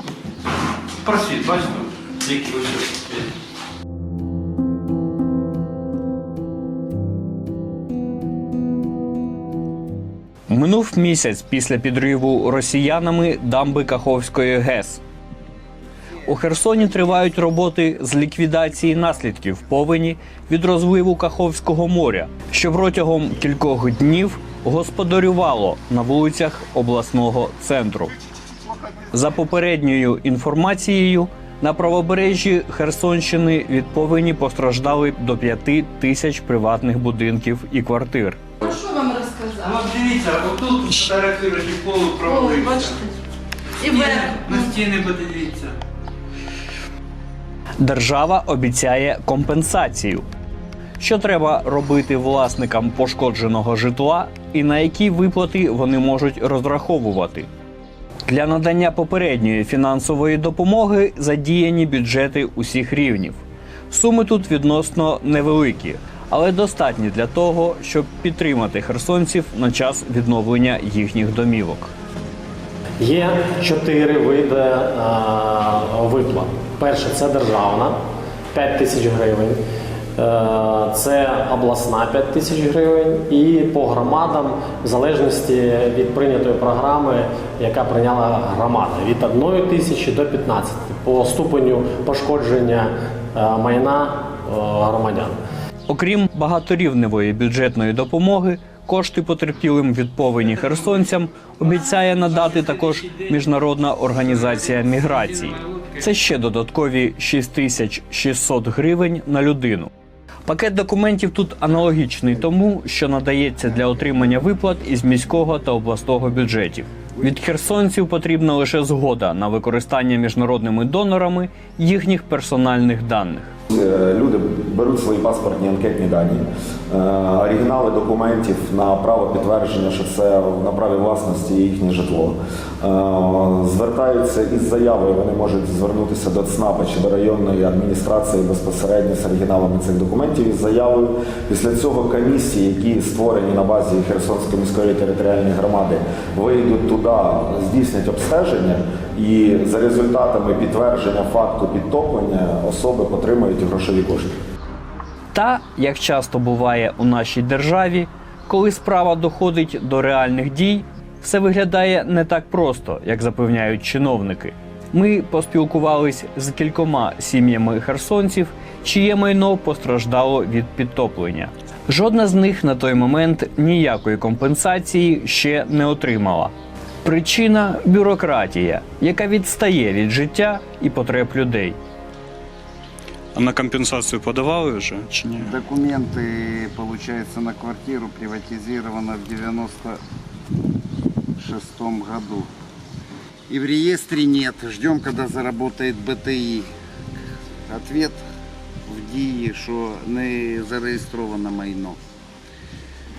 Просвіт, бачите? Який ось. ось. Минув місяць після підриву росіянами дамби Каховської ГЕС. У Херсоні тривають роботи з ліквідації наслідків повені від розливу Каховського моря, що протягом кількох днів господарювало на вулицях обласного центру. За попередньою інформацією, на правобережжі Херсонщини від повені постраждали до 5 тисяч приватних будинків і квартир. Ну що вам розказати? от дивіться, отут фотографірують полу провалився. І Стіни, на стіни подивіться. Держава обіцяє компенсацію. Що треба робити власникам пошкодженого житла і на які виплати вони можуть розраховувати? Для надання попередньої фінансової допомоги задіяні бюджети усіх рівнів. Суми тут відносно невеликі, але достатні для того, щоб підтримати херсонців на час відновлення їхніх домівок. Є чотири види е, виплат. Перше це державна 5 тисяч гривень. Е, Це обласна 5 тисяч гривень, і по громадам, в залежності від прийнятої програми, яка прийняла громада, від 1 тисячі до 15 по ступеню пошкодження е, майна е, громадян. Окрім багаторівневої бюджетної допомоги, кошти потерпілим від повені херсонцям обіцяє надати також Міжнародна організація міграції. Це ще додаткові 6600 гривень на людину. Пакет документів тут аналогічний тому, що надається для отримання виплат із міського та обласного бюджетів. Від херсонців потрібна лише згода на використання міжнародними донорами їхніх персональних даних. Е, Люди беруть свої паспортні анкетні дані, е, оригінали документів на право підтвердження, що це на праві власності їхнє житло. Е, Звертаються із заявою, вони можуть звернутися до ЦНАПа чи до районної адміністрації безпосередньо з оригіналами цих документів із заявою. Після цього комісії, які створені на базі Херсонської міської територіальної громади, вийдуть туди, здійснять обстеження і за результатами підтвердження факту підтоплення особи отримають грошові кошти. Та, як часто буває у нашій державі, коли справа доходить до реальних дій, все виглядає не так просто, як запевняють чиновники. Ми поспілкувались з кількома сім'ями херсонців, чиє майно постраждало від підтоплення. Жодна з них на той момент ніякої компенсації ще не отримала. Причина бюрократія, яка відстає від життя і потреб людей. А на компенсацію подавали вже чи ні? Документы, получается, на квартиру приватизировано в 96 году. И в реестре нет. Ждем, когда заработает БТИ. Ответ в ДИИ, что не зареєстровано майно.